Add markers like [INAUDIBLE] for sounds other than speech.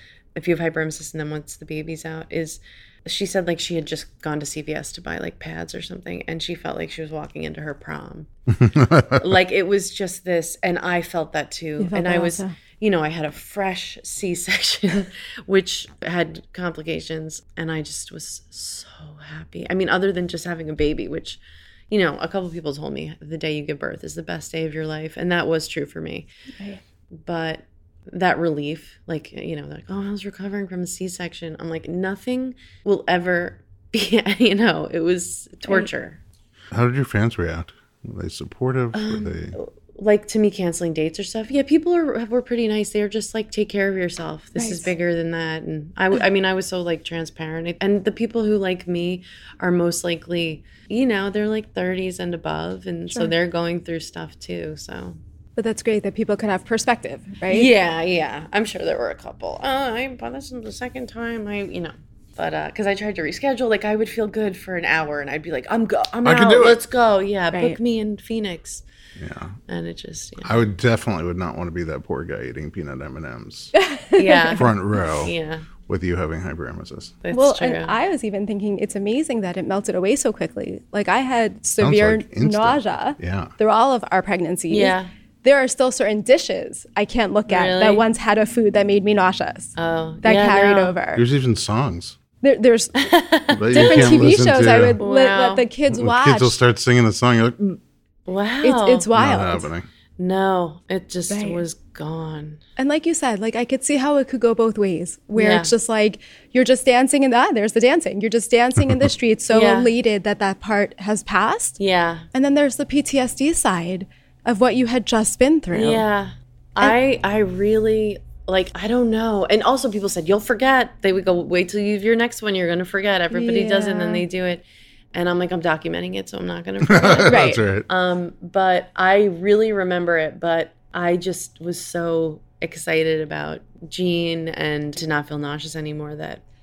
if you have hyperemesis, and then once the baby's out, is she said like she had just gone to CVS to buy like pads or something, and she felt like she was walking into her prom like it was just this and i felt that too felt and that i was also. you know i had a fresh c-section [LAUGHS] which had complications and i just was so happy i mean other than just having a baby which you know a couple people told me the day you give birth is the best day of your life and that was true for me but that relief like you know like oh i was recovering from a c-section i'm like nothing will ever be [LAUGHS] you know it was torture [LAUGHS] How did your fans react? Were they supportive? Um, Were they? like to me canceling dates or stuff yeah people are were pretty nice they were just like take care of yourself this is Right. bigger than that and I, w- I mean i was so like transparent and the people who like me are most likely you know they're like 30s and above and so they're going through stuff too so But that's great that people can have perspective, right? yeah yeah i'm sure there were a couple oh i but this is the second time i you know but uh because i tried to reschedule like i would feel good for an hour and i'd be like i'm go i'm I out can do it. let's go yeah Right. book me in phoenix Yeah, and it just [LAUGHS] yeah, I would definitely would not want to be that poor guy eating peanut M and M's yeah. front row yeah. with you having hyperemesis. That's Well, true. and I was even thinking it's amazing that it melted away so quickly. Like I had severe like instant. nausea Yeah. through all of our pregnancies. Yeah. There are still certain dishes I can't look at that Really? once had a food that made me nauseous. oh, that yeah, carried no. over. There's even songs. There, there's that you different can't TV listen shows to. I would When let, Wow. let the kids watch. Kids will start singing the song. You're like, "Mm, Wow. it's, it's not wild. happening. [LAUGHS] no, it just Right. was gone. And like you said, like I could see how it could go both ways, where Yeah. it's just like you're just dancing in that. There's the dancing. You're just dancing in the streets, so Yeah. elated that that part has passed. Yeah. And then there's the PTSD side of what you had just been through. Yeah. I I really like I don't know. And also people said you'll forget. They would go wait till you have your next one you're going to forget. Everybody does it and then Yeah. they do it. And I'm like I'm documenting it so I'm not going [LAUGHS] to forget. That's right. um but I really remember it, but I just was so excited about Gene and to not feel nauseous anymore that